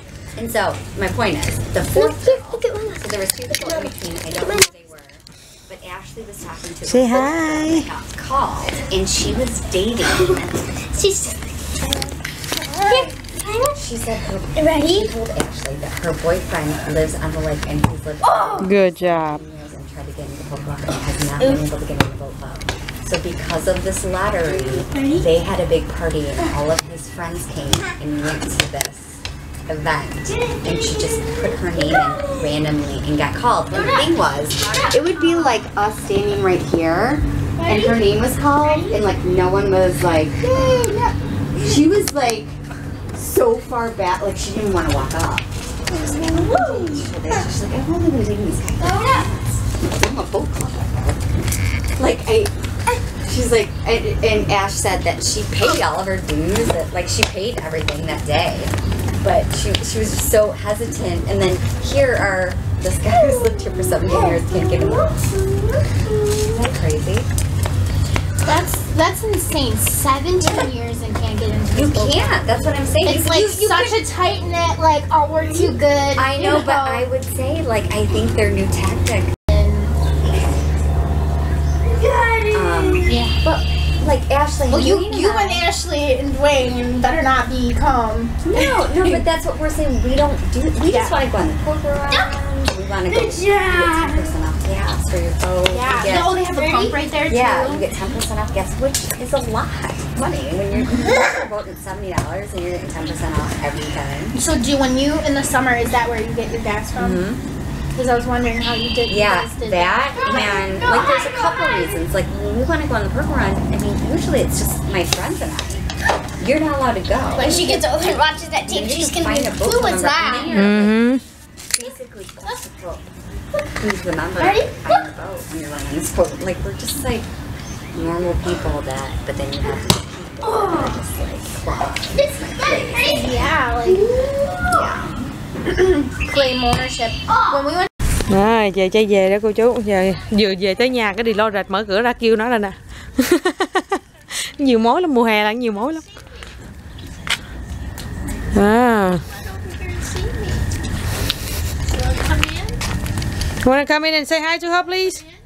And so my point is, the Look fourth here. girl, Look at mama. so there was two people in between. I don't know who they were. But Ashley was talking to Say her hi. sister that got called, and she was dating. She's. Here, Tyler. She said her Ready? She told Ashley that her boyfriend lives on the lake and he's lived oh! Good job. years and tried to get into Pokemon and has not been able to get into boat club. So because of this lottery, they had a big party and all of his friends came and went to this event. And she just put her name in randomly and got called. And the thing was, it would be like us standing right here and her name was called and like no one was like. She was like so far back, like she didn't want to walk up. Like, She's like, I've only these guys. I'm a boat club. Like I, she's like, and, and Ash said that she paid all of her dues. That like she paid everything that day, but she she was just so hesitant. And then here are this guy who's lived here for 17 years can't get him. Isn't that crazy? That's that's insane. 17 years and can't get into You can't. That's what I'm saying. It's You- like you- you such could- a tight knit, like, oh, we're too good. I you know, but I would say like I think their new tactic. Ashley, Well, you, you and Ashley and Dwayne better not become. No, no, but that's what we're saying. We don't do. We just want to go on the poker run. We want to go. Get ten percent off gas for your boat. Yeah. You No, they have a pump right there, too. yeah, you get ten percent off gas, which is a lot of money when you're boating seventy dollars and you're getting ten percent off every time. So, do when you, in the summer, is that where you get your gas from? Mm-hmm. Because I was wondering how you did you Yeah, did that and like there's a couple reasons. Like when we want to go on the poker run, I mean, usually it's just my friends and I. You're not allowed to go. When she gets older and watches that You tape, she's gonna find be a like, boat who was that? and then you're Mm-hmm. basically supposed to put who's the number Ready? on your boat when you're running this boat. Like we're just like normal people that, but then you have these people that are just like clubs. It's like crazy. Yeah, like, yeah. Claim ownership. When we went Rồi, về chơi về đó cô chú Giờ vừa về tới nhà cái đi lo rệt mở cửa ra kêu nó rồi nè Nhiều mối lắm, mùa hè là nhiều mối lắm À Wanna come in and say hi to her please?